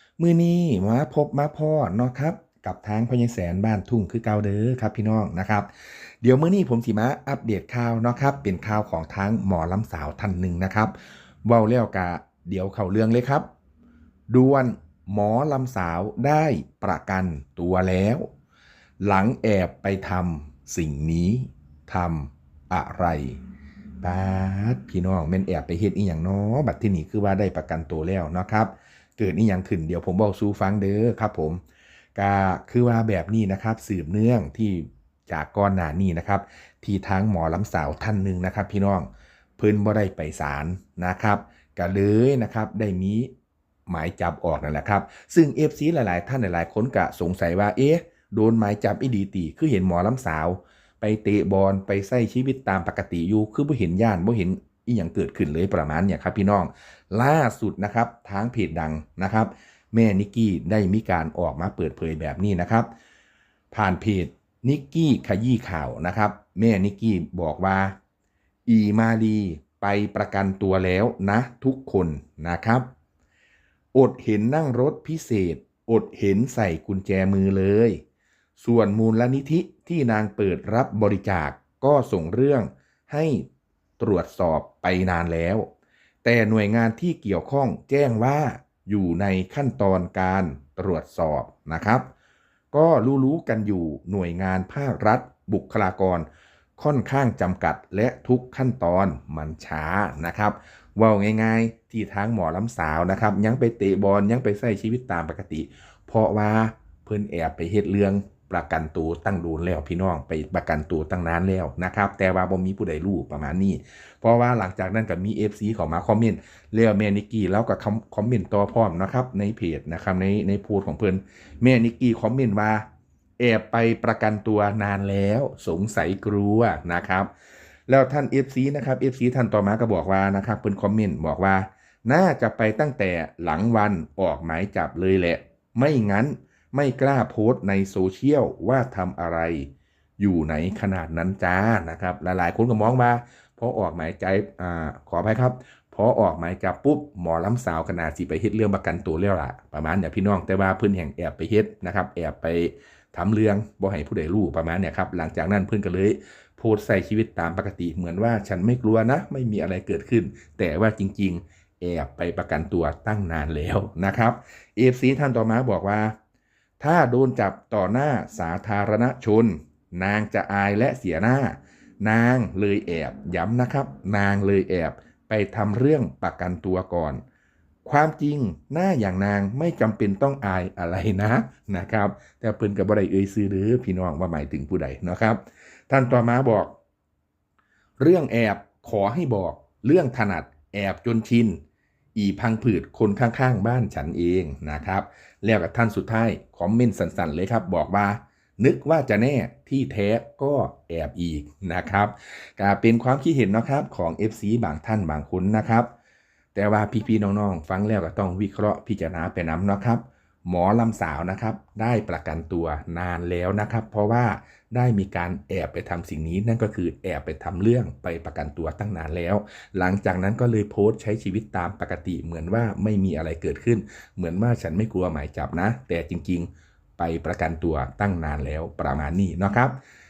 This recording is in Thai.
มือนี้มาพบมาพ่อเนาะครับ กับทางพญแสนบ้านทุ่งคือเกาเด้อครับพี่น้องนะครับ เดี๋ยวมื้อนี้ผมสิมาอัปเดตข่าวเนาะครับ เป็นข่าวของทางหมอลำสาวท่านหนึ่งนะครับเว้าแล้วกะเดี๋ยวเข้าเรื่องเลยครับด่วนหมอลำสาวได้ประกันตัวแล้ว หลังแอบไปทำสิ่งนี้ทำอะไร บาดพี่น้องแม่นแอบไปเฮ็ดอีหยังเนาะบัดที่นี่คือว่าได้ประกันตัวแล้วเนาะครับ เกิดอีหยังขึ้นเดี๋ยวผมบอกสู่ฟังเด้อครับผมก็คือว่าแบบนี้นะครับสืบเนื่องที่จากก่อนหน้านี้นะครับ ที่ทางหมอลำสาวท่านหนึ่งนะครับ พี่น้องเพิ่นบ่ได้ไปศาลนะครับก็เลยนะครับได้มีหมายจับออกนั่นแหละครับ ซึ่ง FC หลาย ๆ ท่านหลาย ๆ คนก็สงสัยว่าเอ๊ะโดนหมายจับอีดีตีคือเห็นหมอลำสาว ไปเตะบอลไปใช้ชีวิตตามปกติอยู่คือบ่เห็นย่านบ่เห็นอีหยังเกิดขึ้นเลยประมาณเนี่ยครับพี่น้องล่าสุดนะครับทางเพจดังนะครับ แม่นิกกี้ได้มีการออกมาเปิดเผยแบบนี้นะครับ ผ่านเพจนิกกี้ขยี้ข่าวนะครับ แม่นิกกี้บอกว่า อีมาลีไปประกันตัวแล้วนะทุกคนนะครับ อดเห็นนั่งรถพิเศษ อดเห็นใส่กุญแจมือเลย ส่วนมูลลนิธิที่นางเปิดรับบริจาคก็ส่งเรื่องให้ตรวจสอบไปนานแล้ว แต่หน่วยงานที่เกี่ยวข้องแจ้งว่าอยู่ในขั้นตอนการตรวจสอบนะครับ ก็รู้ๆกันอยู่หน่วยงานภาครัฐบุคลากร ค่อนข้างจำกัดและทุกขั้นตอนมันช้านะครับว่าง่าย ๆ ที่ทางหมอลำสาวนะครับ ยังไปเตะบอลยังไปใช้ชีวิตตามปกติ เพราะว่าเพิ่นแอบไปเฮ็ดเรื่อง ประกันตัวตั้งโดนแล้วพี่น้องไปประกันตัวตั้งนานแล้วนะครับ แต่ว่าบ่มีผู้ใดรู้ประมาณนี้ เพราะว่าหลังจากนั้นก็มี FC เข้ามาคอมเมนต์เรียกแม่นิกกี้แล้วก็คอมมเมนต์ต่อพร้อมนะครับในเพจนะครับในในโพสของเพิ่นแม่นิกกี้คอมเมนต์ว่าแอบไปประกันตัวนานแล้วสงสัยกลัวนะครับ แล้วท่าน FC นะครับ FC ท่านต่อมาก็บอกว่านะครับเพิ่นคอมเมนต์บอกว่า น่าจะไปตั้งแต่หลังวันออกหมายจับเลยแหละ ไม่งั้น ไม่กล้าโพสต์ในโซเชียลว่าทำอะไร อยู่ไหนขนาดนั้นจ้านะครับ หลายๆ คนก็มองว่าพอออกหมายจับอ่าขออภัยครับพอออกหมายจับปุ๊บหมอลำสาวขนาดสิไปเฮ็ดเรื่องประกันตัวแล้วล่ะประมาณเนี่ยพี่น้องแต่ว่าเพิ่อนแห่งแอบไปเฮ็ดนะครับแอบไปทำเรื่องบ่ให้ผู้ใดรู้ประมาณเนี่ยครับหลังจากนั้นเพิ่อนก็เลยโพสใส่ชีวิตตามปกติเหมือนว่าฉันไม่กลัวนะ ไม่มีอะไรเกิดขึ้น แต่ว่าจริง ๆ แอบไปประกันตัวตั้งนานแล้วนะครับเอฟซีท่านต่อมาบอกว่า ถ้าโดนจับต่อหน้าสาธารณชน นางจะอายและเสียหน้า นางเลยแอบย้ำนะครับ นางเลยแอบไปทำเรื่องประกันตัวก่อน ความจริงหน้าอย่างนางไม่จำเป็นต้องอายอะไรนะนะครับ แต่เปิ้นกับบ่ได้เอ่ยซื้อหรือพี่น้องว่าหมายถึงผู้ใดนะครับ ท่านต่อมาบอก เรื่องแอบขอให้บอก เรื่องถนัดแอบจนชิน อีพังผืดคนข้างๆ บ้านฉันเองนะครับ แล้วกับท่านสุดท้ายคอมเมนต์สั้นๆเลยครับบอกว่า นึกว่าจะแน่ที่แท้ก็แอบอีกนะครับก็เป็นความคิดเห็นนะครับของ FC บางท่านบางคนนะครับ แต่ว่าพี่ๆน้องๆ ฟังแล้วก็ต้องวิเคราะห์พิจารณาไปน้ำนะครับ หมอลำสาวนะครับได้ประกันตัวนานแล้วนะครับ เพราะว่าได้มีการแอบไปทำสิ่งนี้นั่นก็คือแอบไปทำเรื่องไปประกันตัวตั้งนานแล้ว หลังจากนั้นก็เลยโพสต์ใช้ชีวิตตามปกติเหมือนว่าไม่มีอะไรเกิดขึ้น เหมือนว่าฉันไม่กลัวหมายจับนะ แต่จริงๆไปประกันตัวตั้งนานแล้วประมาณนี้นะครับ